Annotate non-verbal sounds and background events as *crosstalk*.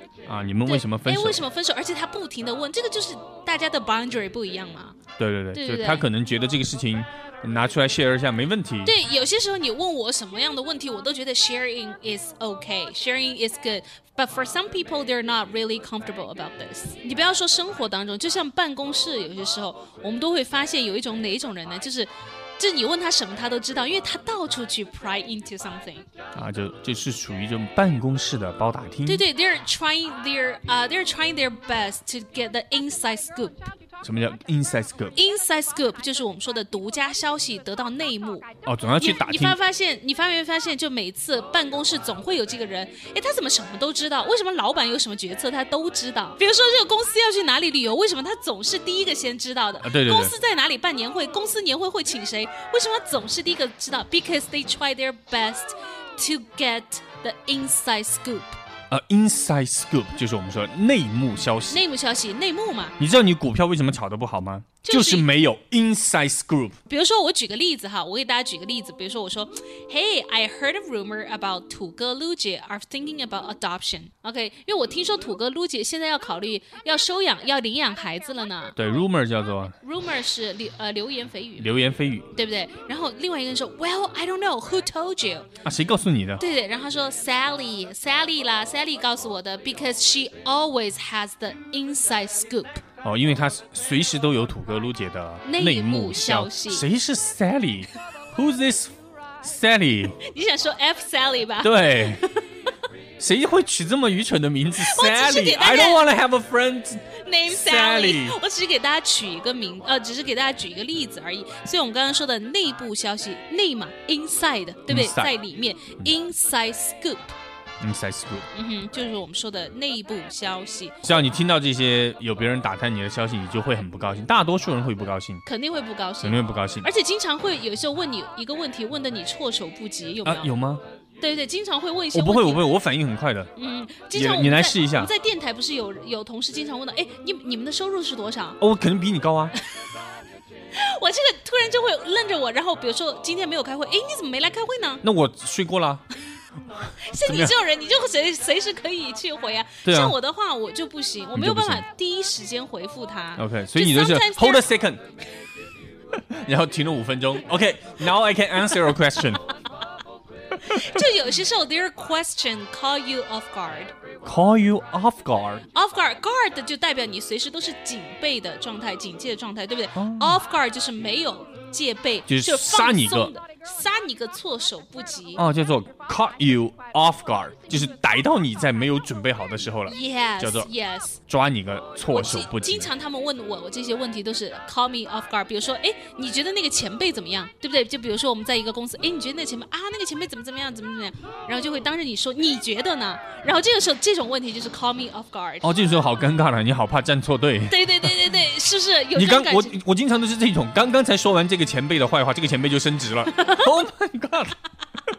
啊，你们对为什么分手哎，？为什么分手？而且他不停的问，这个就是大家的 boundary 不一样嘛。对对对对，对就对他可能觉得这个事情拿出来 share 一下没问题。对，有些时候你问我什么样的问题，我都觉得 sharing is okay, sharing is good. But for some people, they're not really comfortable about this. 你不要说生活当中，就像办公室，有些时候我们都会发现有一种哪一种人呢，就是。就你问他什么，他都知道，因为他到处去 pry into something。啊，就就是属于这种办公室的包打听。对，对，they're trying their 啊、t h e y r e trying their best to get the inside scoop。什么叫 inside scoop？ inside scoop 就是我们说的独家消息，得到内幕。哦，总要去你打你听发。发现，你发没发现，就每次办公室总会有这个人，哎，他怎么什么都知道？为什么老板有什么决策他都知道？比如说这个公司要去哪里旅游，为什么他总是第一个先知道的？啊对对对公司在哪里办年会，公司年会会请谁，为什么他总是第一个知道？Because they try their best to get the inside scoop，呃，inside scoop 就是我们说内幕消息。内幕消息，内幕嘛。你知道你股票为什么炒得不好吗？就是没有 inside scoop。比如说，我举个例子哈，我给大家举个例子，比如说我说，Hey, I heard a rumor about 土哥 l u j i are thinking about adoption. OK，因为我听说土哥 l u j i 现在要考虑要收养、要领养孩子了呢。对，rumor 叫做 Rumor 是流呃流言蜚语，流言蜚语对不对？然后另外一个人说，Well, I don't know who told you. 啊，谁告诉你的？对对，然后他说 Sally Sally 啦，Sally 告诉我的，because she always has the inside scoop。哦，因为他随时都有土哥撸姐的内幕幕消消息谁是 Sally？Who's this Sally？你想说 F Sally 吧？对，谁会取这么愚蠢的名字只是给大家？Sally，I don't wanna have a friend。 Name Sally Sally，我只是给大家取一个名，呃，只是给大家举一个例子而已。所以我们刚刚说的内部消息，内嘛，inside，对不对 Inside 嗯在里面，inside scoop， Inside scoop。嗯哼，就是我们说的内部消息，只要你听到这些有别人打探你的消息，你就会很不高兴。大多数人会不高兴，肯定会不高兴肯。定会不高兴而。且经常会有时候问你一个问题，问的你措手不及，有没啊有？，有吗？对对，经常会问一些我问不题。会，我不会，我反应很快的。嗯，经常我们你来在试一下我们在电台不是有有同事经常问到，哎，你你们的收入是多少？哦，我肯定比你高啊！我这个突然就会愣着我，然后比如说今天没有开会，哎，你怎么没来开会呢？那我睡过了啊， *laughs* 像你怎么样这种人，你就随随时可以去回啊。对啊像我的话，我就不行，我没有办你法就第一时间回复他。 OK，所以你就是 sometimes hold a they're- second，然后停了五分钟。OK，now、I can answer your question. 就有些时候，their question call you off guard。 Call you off guard. off guard guard 就代表你随时都是警备的状态，警戒的状态，对不对、o f f guard 就是没有戒备，哦就是是杀你一个放松的，杀你个措手不及。哦，叫做 caught you off guard，就是逮到你在没有准备好的时候了 Yes, 叫做 yes。抓你个措我手经不及经。常他们问我我这些问题都是 call me off guard，比如说，哎，你觉得那个前辈怎么样，对不对？就比如说我们在一个公司，哎，你觉得那个前辈啊，那个前辈怎么怎么样，怎么怎么样，然后就会当着你说你觉得呢？然后这个时候这种问题就是 call me off guard。哦，这时候好尴尬了，你好怕站错队。对对对对 *laughs* 对，是不是有你这刚种感我觉？我经常都是这种，刚刚才说完这个前辈的坏话，这个前辈就升 *laughs* 职了。oh my god！